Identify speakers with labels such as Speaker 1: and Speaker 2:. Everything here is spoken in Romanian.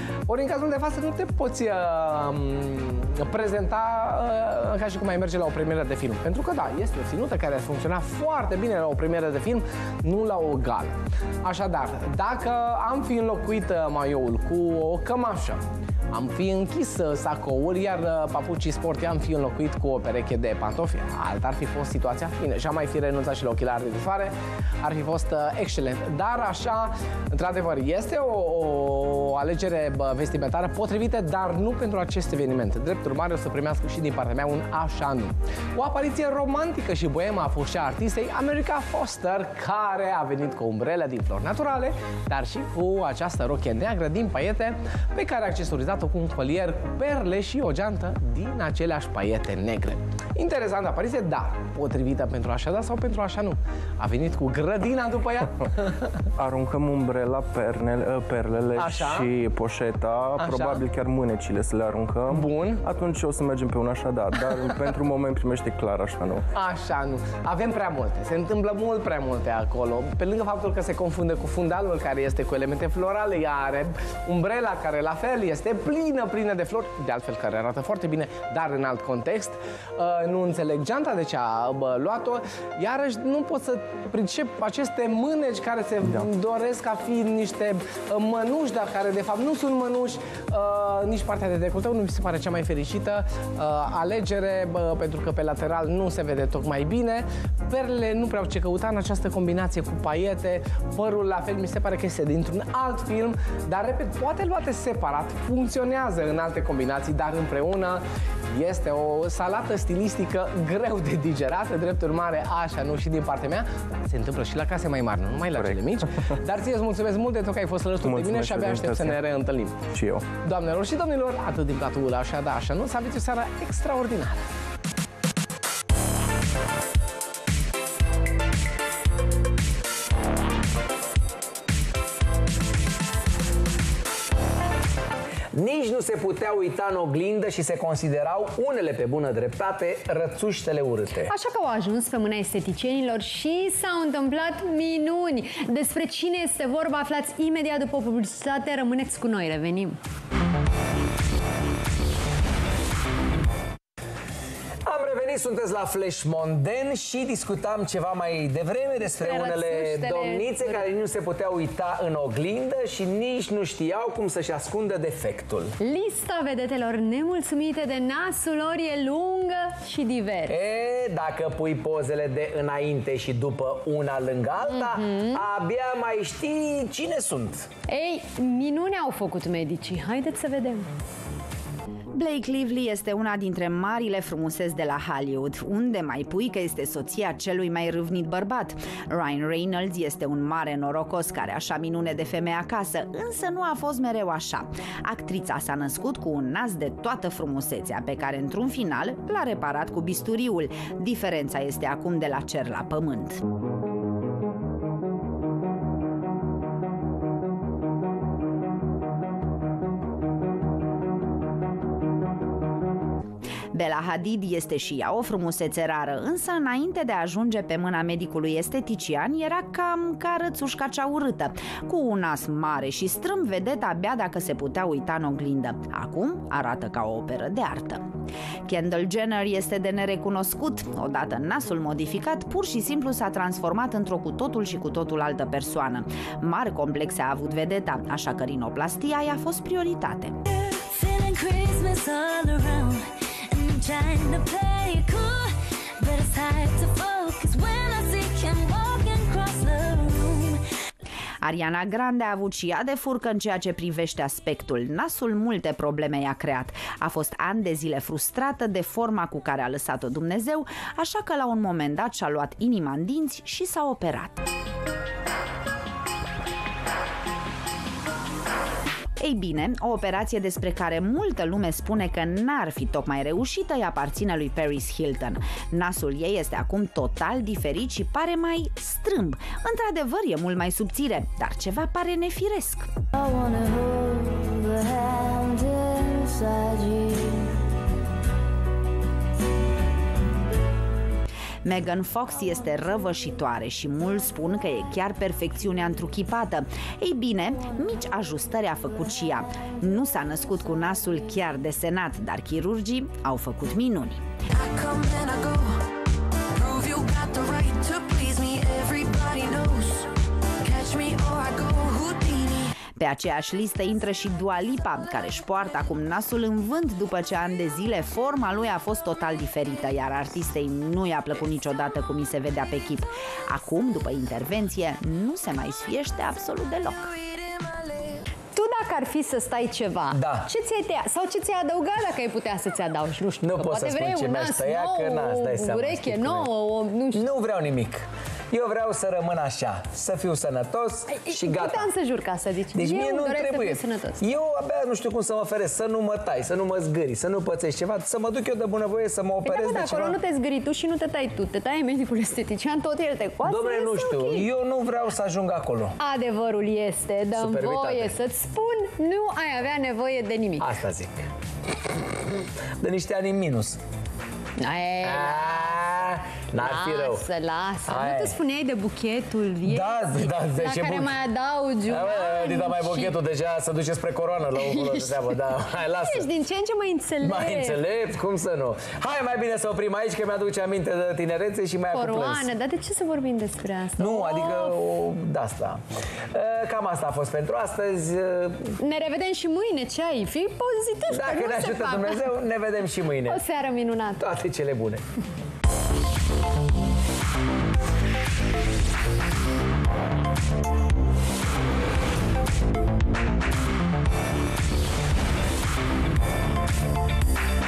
Speaker 1: ori în cazul de față nu te poți uh, prezenta uh, ca și cum ai merge la o premieră de film. Pentru că da, este o ținută care ar funcționa foarte bine la o premieră de film, nu la o gală. Așadar, dacă am fi înlocuit uh, maioul cu o cămașă, am fi închis uh, sacoul, iar uh, papucii sport am fi înlocuit cu o pereche de pantofi. Alta ar fi fost situația bine. Și am mai fi renunțat și la ochelari de soare, ar fi fost uh, excelent. Dar așa, într-adevăr, este o, o alegere bă, vestimentară potrivită, dar nu pentru acest eveniment. Drept urmare, o să primească și din partea mea un așa nu. O apariție romantică și boemă a fost și a artistei America Foster, care a venit cu umbrele din flori naturale, dar și cu această rochie neagră din paiete, pe care a accesorizat-o cu un colier cu perle și o geantă din aceleași paiete negre. Interesantă apariție, dar potrivită pentru așa da sau pentru așa nu. A venit cu grădina după ea.
Speaker 2: Aruncăm umbrela, pernele, uh, perlele
Speaker 1: Așa.
Speaker 2: și poșeta,
Speaker 1: Așa.
Speaker 2: probabil chiar mânecile să le aruncăm.
Speaker 1: Bun.
Speaker 2: Atunci o să mergem pe un așa da, dar pentru moment primește clar așa nu.
Speaker 1: Așa, nu. Avem prea multe. Se întâmplă mult prea multe acolo. Pe lângă faptul că se confundă cu fundalul care este cu elemente florale, ea are umbrela care la fel este plină, plină de flori, de altfel care arată foarte bine, dar în alt context. Uh, nu înțeleg geanta de ce a bă, luat-o. Iarăși nu pot să pricep aceste mâneci care se
Speaker 2: Da.
Speaker 1: doresc a fi niște uh, mănuși, dar care de fapt nu sunt mănuși. Uh, nici partea de decolteu nu mi se pare cea mai fericită. Uh, alegere, bă, pentru că pe lateral nu se vede tocmai bine. Perlele nu prea au ce căuta în această combinație cu paiete. Părul la fel mi se pare că este dintr-un alt film, dar repet, poate luate separat, funcționează în alte combinații, dar împreună este o salată stilistică greu de digerat, drept urmare, așa, nu și din partea mea, dar se întâmplă și la case mai mari, nu numai la cele mici. Dar ție îți mulțumesc mult de tot că ai fost alături de mine
Speaker 2: Mulțumesc
Speaker 1: și abia
Speaker 2: pentru
Speaker 1: aștept să ne
Speaker 2: invitație.
Speaker 1: reîntâlnim.
Speaker 2: Și eu.
Speaker 1: Doamnelor și domnilor, atât din platul așa, da, așa, nu, să aveți o seară extraordinară.
Speaker 3: Nu se putea uita în oglindă și se considerau unele pe bună dreptate rățuștele urâte.
Speaker 4: Așa că au ajuns pe mâna esteticienilor și s-au întâmplat minuni. Despre cine este vorba aflați imediat după publicitate. Rămâneți cu noi, revenim.
Speaker 3: Am revenit, sunteți la Flash Monden și discutam ceva mai devreme despre
Speaker 4: Despre
Speaker 3: unele
Speaker 4: rățuștele
Speaker 3: domnițe
Speaker 4: urâte.
Speaker 3: care nu se puteau uita în oglindă și nici nu știau cum să-și ascundă defectul.
Speaker 4: Lista vedetelor nemulțumite de nasul lor e lungă și diversă.
Speaker 3: E, dacă pui pozele de înainte și după una lângă alta,
Speaker 4: Mhm.
Speaker 3: abia mai știi cine sunt.
Speaker 4: Ei, minune au făcut medicii. Haideți să vedem.
Speaker 5: Blake Lively este una dintre marile frumuseți de la Hollywood, unde mai pui că este soția celui mai râvnit bărbat. Ryan Reynolds este un mare norocos care așa minune de femeie acasă, însă nu a fost mereu așa. Actrița s-a născut cu un nas de toată frumusețea, pe care într-un final l-a reparat cu bisturiul. Diferența este acum de la cer la pământ. Bella Hadid este și ea o frumusețe rară, însă înainte de a ajunge pe mâna medicului estetician era cam ca rățușca cea urâtă. Cu un nas mare și strâmb vedet abia dacă se putea uita în oglindă. Acum arată ca o operă de artă. Kendall Jenner este de nerecunoscut. Odată nasul modificat, pur și simplu s-a transformat într-o cu totul și cu totul altă persoană. Mari complexe a avut vedeta, așa că rinoplastia i-a fost prioritate.
Speaker 6: Feeling Christmas all around, and I'm trying to play it cool, but it's hard to focus when I see him walking across the room.
Speaker 5: Ariana Grande a avut și ea de furcă în ceea ce privește aspectul. Nasul multe probleme i-a creat. A fost ani de zile frustrată de forma cu care a lăsat-o Dumnezeu, așa că la un moment dat și-a luat inima în dinți și s-a operat. Ei bine, o operație despre care multă lume spune că n-ar fi tocmai reușită îi aparține lui Paris Hilton. Nasul ei este acum total diferit și pare mai strâmb. Într-adevăr, e mult mai subțire, dar ceva pare nefiresc.
Speaker 6: I wanna hold the hand inside you.
Speaker 5: Megan Fox este răvășitoare și mulți spun că e chiar perfecțiunea întruchipată. Ei bine, mici ajustări a făcut și ea. Nu s-a născut cu nasul chiar desenat, dar chirurgii au făcut minuni.
Speaker 6: I come and I go. Prove you got the right to
Speaker 5: Pe aceeași listă intră și Dua Lipa, care își poartă acum nasul în vânt după ce ani de zile forma lui a fost total diferită, iar artistei nu i-a plăcut niciodată cum i se vedea pe chip. Acum, după intervenție, nu se mai sfiește absolut deloc.
Speaker 4: Tu dacă ar fi să stai ceva,
Speaker 3: Da.
Speaker 4: ce ți-ai tăia? Sau ce ți-ai adăugat dacă ai putea să-ți adaugi? Nu știu,
Speaker 3: Nu
Speaker 4: că
Speaker 3: pot
Speaker 4: poate
Speaker 3: să spun
Speaker 4: vrei
Speaker 3: ce
Speaker 4: un
Speaker 3: mi-aș
Speaker 4: nas
Speaker 3: tăia,
Speaker 4: nou,
Speaker 3: că n-ați dai seama,
Speaker 4: ureche
Speaker 3: știi cum e.
Speaker 4: nouă, o, nu știu.
Speaker 3: Nu vreau nimic. Eu vreau să rămân așa, să fiu sănătos și gata.
Speaker 4: Puteam să jur ca să zici.
Speaker 3: Deci
Speaker 4: eu
Speaker 3: mie nu
Speaker 4: doresc
Speaker 3: trebuie.
Speaker 4: să fiu sănătos.
Speaker 3: Eu abia nu știu cum să mă feresc, să nu mă tai, să nu mă zgâri, să nu pățești ceva, să mă duc eu de bunăvoie să mă
Speaker 4: Păi
Speaker 3: operez
Speaker 4: da,
Speaker 3: de
Speaker 4: da, acolo
Speaker 3: ceva.
Speaker 4: nu te zgâri tu și nu te tai tu, te taie medicul estetician, tot el te coase.
Speaker 3: Domnule, nu
Speaker 4: este
Speaker 3: știu,
Speaker 4: ok.
Speaker 3: eu nu vreau să ajung acolo.
Speaker 4: Adevărul este, dăm
Speaker 3: Superbitate.
Speaker 4: voie să-ți spun, nu ai avea nevoie de nimic.
Speaker 3: Asta zic. De niște ani în minus.
Speaker 4: Ai,
Speaker 3: Ah, N-ar fi rău.
Speaker 4: Lasă, lasă.
Speaker 3: Aia
Speaker 4: Nu
Speaker 3: e.
Speaker 4: te spuneai de buchetul
Speaker 3: Da,
Speaker 4: vieții,
Speaker 3: da,
Speaker 4: la
Speaker 3: zece
Speaker 4: care
Speaker 3: buch-
Speaker 4: mai adaugi
Speaker 3: Da,
Speaker 4: un
Speaker 3: bă,
Speaker 4: an
Speaker 3: Dita mai
Speaker 4: și-
Speaker 3: bochetul deja să duce spre coroană la omul de treabă, da, hai, lasă.
Speaker 4: Ești din ce în ce mai înțelept.
Speaker 3: Mai înțelept, cum să nu? Hai mai bine să oprim aici, că mi-aduce aminte de tinerețe și mai acum plâns.
Speaker 4: Coroană, dar de ce să vorbim despre asta?
Speaker 3: Nu,
Speaker 4: Oh,
Speaker 3: adică o, de asta. E, Cam asta a fost pentru astăzi. E,
Speaker 4: Ne revedem și mâine, ce ai? Fii pozitiv, că
Speaker 3: Dacă
Speaker 4: nu
Speaker 3: ne
Speaker 4: se
Speaker 3: ajută
Speaker 4: fac.
Speaker 3: Dumnezeu, ne vedem și mâine.
Speaker 4: O seară minunată.
Speaker 3: Toate cele bune.